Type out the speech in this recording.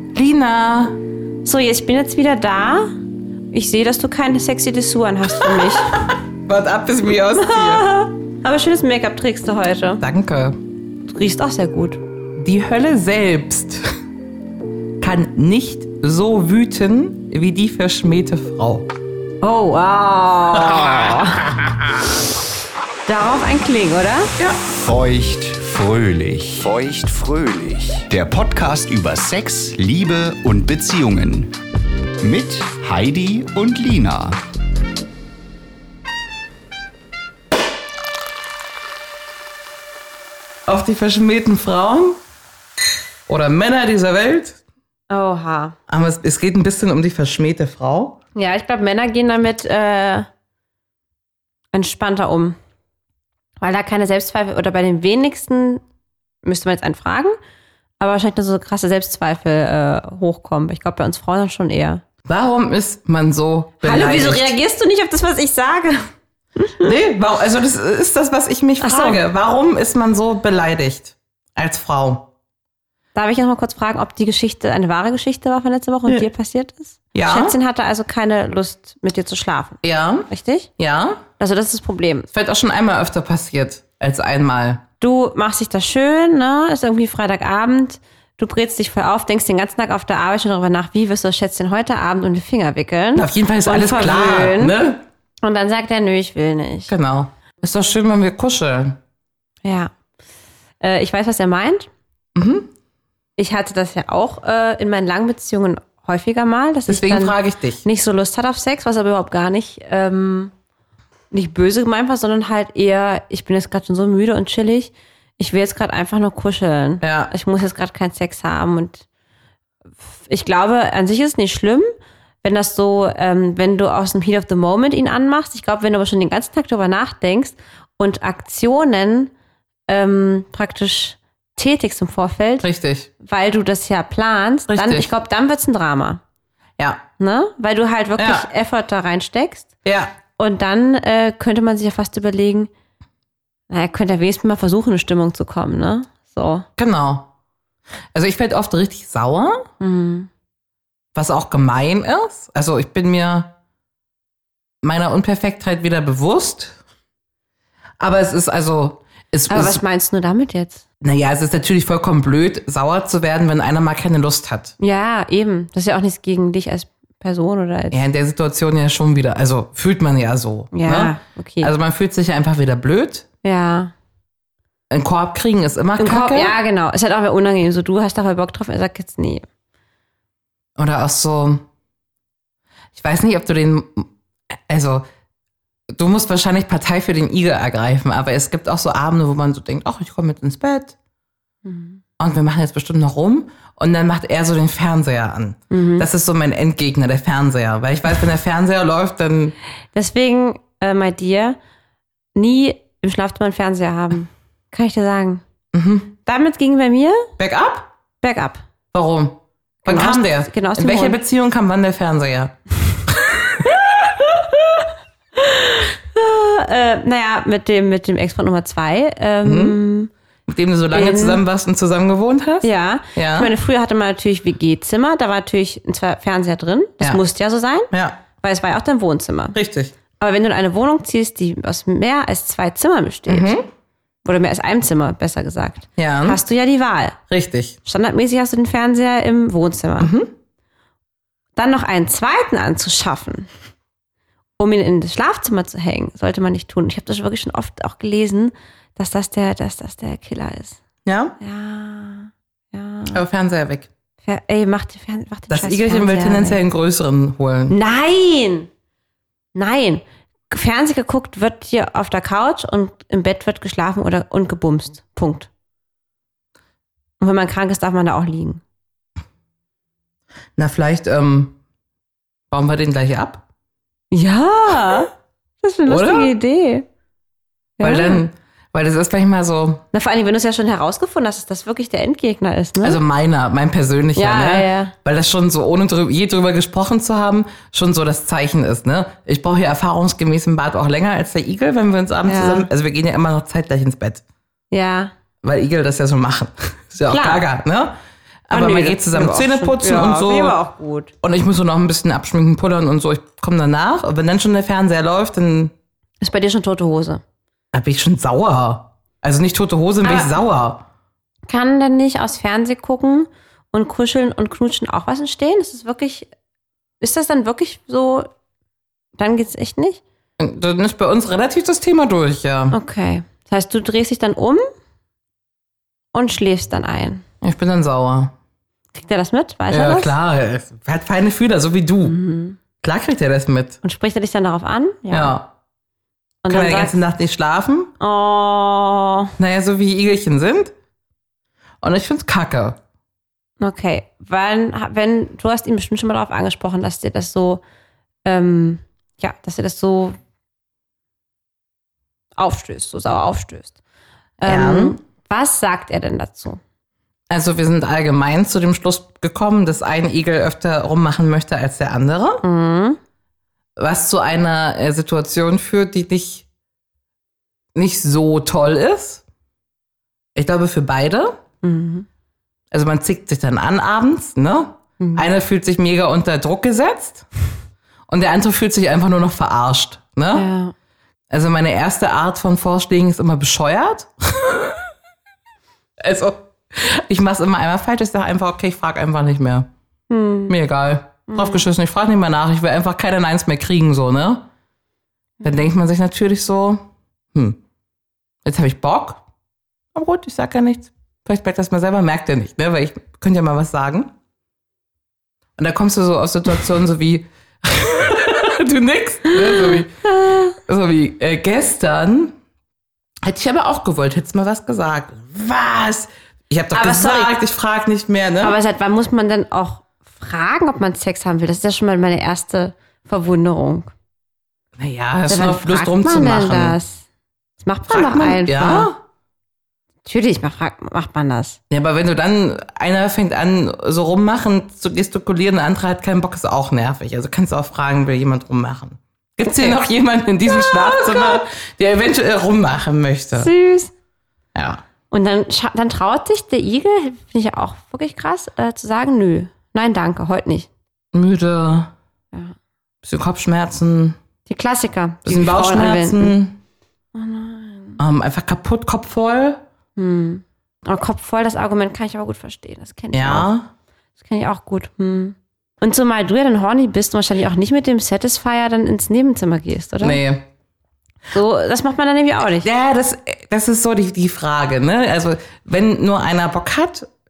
Lina, So, jetzt- ich bin jetzt wieder da. Ich sehe, dass du keine sexy Dessous hast für mich. wart ab, bis ich mich ausziehe. Aber schönes Make-up trägst du heute. Danke. Du riechst auch sehr gut. Die Hölle selbst kann nicht so wüten wie die verschmähte Frau. Oh, wow. Darauf ein Kling, oder? Feucht fröhlich. Feucht fröhlich. Der Podcast über Sex, Liebe und Beziehungen. Mit Heidi und Lina. Auf die verschmähten Frauen oder Männer dieser Welt. Oha. Aber es, es geht ein bisschen um die verschmähte Frau. Ja, ich glaube, Männer gehen damit äh, entspannter um. Weil da keine Selbstzweifel, oder bei den wenigsten müsste man jetzt einen fragen, aber wahrscheinlich nur so krasse Selbstzweifel äh, hochkommen. Ich glaube, bei uns Frauen schon eher. Warum ist man so beleidigt? Hallo, wieso reagierst du nicht auf das, was ich sage? Nee, warum, also das ist das, was ich mich Ach so. frage. Warum ist man so beleidigt als Frau? Darf ich noch mal kurz fragen, ob die Geschichte eine wahre Geschichte war von letzter Woche und dir passiert ist? Ja. Schätzchen hatte also keine Lust, mit dir zu schlafen, Ja, richtig? ja. Also das ist das Problem. Vielleicht auch schon einmal öfter passiert als einmal. du machst dich da schön, ne? Ist irgendwie Freitagabend. Du brätst dich voll auf, denkst den ganzen Tag auf der Arbeit schon darüber nach, wie wirst du das Schätzchen heute Abend um die Finger wickeln? Auf jeden Fall ist Und alles klar, verwöhnen. ne? Und dann sagt er, nö, ich will nicht. Genau. Ist doch schön, wenn wir kuscheln. Ja. Äh, ich weiß, was er meint. Mhm. Ich hatte das ja auch äh, in meinen langen Beziehungen häufiger mal, dass Deswegen ich dann frage ich dich. nicht so Lust hat auf Sex, was aber überhaupt gar nicht, ähm, nicht böse gemeint war, sondern halt eher, ich bin jetzt gerade schon so müde und chillig, ich will jetzt gerade einfach nur kuscheln. Ja. Ich muss jetzt gerade keinen Sex haben und ich glaube, an sich ist es nicht schlimm, wenn das so, ähm, wenn du aus dem Heat of the Moment ihn anmachst. Ich glaube, wenn du aber schon den ganzen Tag darüber nachdenkst und Aktionen ähm, praktisch tätigst im Vorfeld, Richtig. weil du das ja planst, dann, Richtig. ich glaube, dann wird's ein Drama. Ja. Ne? Weil du halt wirklich Ja. Effort da reinsteckst. Ja. Und dann äh, könnte man sich ja fast überlegen, naja, könnte er wenigstens mal versuchen, in Stimmung zu kommen, ne? So. Genau. Also ich werde oft richtig sauer, Mhm. was auch gemein ist. Also ich bin mir meiner Unperfektheit wieder bewusst. Aber es ist also, es Aber was ist, meinst du damit jetzt? naja, es ist natürlich vollkommen blöd, sauer zu werden, wenn einer mal keine Lust hat. Ja, eben. Das ist ja auch nichts gegen dich als Person oder als. Ja, in der Situation ja schon wieder. Also fühlt man ja so. Ja, ne? okay. Also man fühlt sich ja einfach wieder blöd. ja. Ein Korb kriegen ist immer Im Kopf, kacke. ja, genau. Ist halt auch wieder unangenehm. So, du hast da voll Bock drauf, er sagt jetzt nee. Oder auch so, ich weiß nicht, ob du den, also du musst wahrscheinlich Partei für den Igel ergreifen, aber es gibt auch so Abende, wo man so denkt, ach, ich komme mit ins Bett Mhm. und wir machen jetzt bestimmt noch rum und dann macht er so den Fernseher an. Mhm. Das ist so mein Endgegner, der Fernseher, weil ich weiß, wenn der Fernseher läuft, dann, Deswegen, äh, my dear, nie im Schlafzimmer einen Fernseher haben. Kann ich dir sagen. Damit ging bei mir back up? bergab. Warum? Wann Genau kam aus- der? genau aus In dem welcher Mond. Beziehung kam wann der Fernseher? Äh, naja, mit dem, mit dem Ex-Freund Nummer zwei. Mhm. Ähm, Mit dem du so lange In- zusammen warst und zusammen gewohnt hast? Ja. Ja. Ich meine, früher hatte man natürlich WG-Zimmer, da war natürlich ein Zwei- Fernseher drin. Das Ja. musste ja so sein, Ja, weil es war ja auch dein Wohnzimmer. richtig. Aber wenn du in eine Wohnung ziehst, die aus mehr als zwei Zimmern besteht, oder mehr als einem Zimmer, besser gesagt, Mhm. Ja. hast du ja die Wahl. Richtig. Standardmäßig hast du den Fernseher im Wohnzimmer. Mhm. Dann noch einen zweiten anzuschaffen, um ihn in das Schlafzimmer zu hängen, sollte man nicht tun. Ich habe das wirklich schon oft auch gelesen, dass das der, dass das der Killer ist. Ja? Ja, ja. Aber Fernseher weg. Fer ey, mach den, Fern mach den Das scheiß Igelchen will Fernseher tendenziell weg. einen größeren holen. Nein! Nein! Fernseh geguckt wird hier auf der Couch und im Bett wird geschlafen oder und gebumst. Punkt. Und wenn man krank ist, darf man da auch liegen. Na, vielleicht ähm, bauen wir den gleich ab. Ja! Das ist eine Oder? lustige Idee. Ja. Weil dann, weil das ist vielleicht mal so, Na, vor allem, wenn du es ja schon herausgefunden hast, dass das wirklich der Endgegner ist, ne? also meiner, mein persönlicher, Ja, ne? ja, ja. Weil das schon so, ohne drü je drüber gesprochen zu haben, schon so das Zeichen ist, ne? Ich brauche ja erfahrungsgemäß im Bad auch länger als der Igel, wenn wir uns abends Ja. zusammen. Also wir gehen ja immer noch zeitgleich ins Bett. ja. Weil Igel das ja so machen. Ist ja auch Klar. Gaga, ne? Ah, Aber nee, man das geht zusammen war auch Zähne schon- putzen ja, und so. Nee, war auch gut. Und ich muss so noch ein bisschen abschminken, pullern und so. Ich komme danach. Und wenn dann schon der Fernseher läuft, dann Ist bei dir schon tote Hose. da bin ich schon sauer. Also nicht tote Hose, bin ich Aber- sauer. Kann denn nicht aus Fernseh gucken und kuscheln und knutschen auch was entstehen? Ist das wirklich, ist das dann wirklich so, dann geht's echt nicht? Und Dann ist bei uns relativ das Thema durch, ja. Okay. Das heißt, du drehst dich dann um und schläfst dann ein. Ich bin dann sauer. Kriegt er das mit? Weiß er Ja, das? klar. Er hat feine Fühler, so wie du. Mhm. Klar kriegt er das mit. Und spricht er dich dann darauf an? Ja. Und dann Kann er die sagst, ganze Nacht nicht schlafen? oh, Naja, so wie Igelchen sind. Und ich find's kacke. okay. Wann, wenn, du hast ihn bestimmt schon mal darauf angesprochen, dass dir das so, ähm, ja, dass dir das so aufstößt, so sauer aufstößt. Ähm, Was sagt er denn dazu? Also wir sind allgemein zu dem Schluss gekommen, dass ein Igel öfter rummachen möchte als der andere, Mhm. was zu einer äh, Situation führt, die nicht, nicht so toll ist. Ich glaube für beide. Mhm. Also man zickt sich dann an abends, ne? Mhm. Einer fühlt sich mega unter Druck gesetzt und der andere fühlt sich einfach nur noch verarscht, ne? Ja. Also meine erste Art von Vorschlägen ist immer bescheuert. also ich mache es immer einmal falsch. Ich sage einfach, okay, ich frage einfach nicht mehr. Hm. Mir egal. Draufgeschissen, ich frage nicht mehr nach. Ich will einfach keine Neins mehr kriegen, so, ne? Dann denkt man sich natürlich so, hm, jetzt habe ich Bock. Aber gut, ich sag ja nichts. Vielleicht merkt das mal selber, merkt er nicht, ne? Weil ich könnte ja mal was sagen. Und da kommst du so aus Situationen so wie, du nix, ne? so wie, so wie äh, gestern. Hätte ich aber auch gewollt, hättest mal was gesagt. Was? Ich habe doch Aber sorry. gesagt, ich frage nicht mehr, ne? Aber seit wann muss man denn auch fragen, ob man Sex haben will? Das ist ja schon mal meine erste Verwunderung. Naja, das ist Seit wann nur Lust fragt man rumzumachen. denn das? Das macht man Fragt doch man- einfach. Ja. Natürlich man fragt, macht man das. ja, aber wenn du dann, einer fängt an, so rummachen, zu gestikulieren, der andere hat keinen Bock, ist auch nervig. Also kannst du auch fragen, will jemand rummachen? Gibt es hier noch jemanden in diesem Schlafzimmer, der eventuell rummachen möchte? Süß. Ja. Und dann, scha- dann traut sich der Igel, finde ich ja auch wirklich krass, äh, zu sagen, nö, nein, danke, heute nicht. Müde, Ja. bisschen Kopfschmerzen, Die Klassiker. Die bisschen Frauen anwenden. Bauchschmerzen. Ähm, einfach kaputt, Kopf voll. Hm. Aber Kopf voll, das Argument kann ich aber gut verstehen. Das kenne ich auch. Ja. Das kenne ich auch gut. Hm. Und zumal du ja dann horny bist und wahrscheinlich auch nicht mit dem Satisfier dann ins Nebenzimmer gehst, oder? Nee. So, das macht man dann irgendwie auch nicht. Ja, das, das ist so die, die Frage, ne? Also, wenn nur einer Bock hat,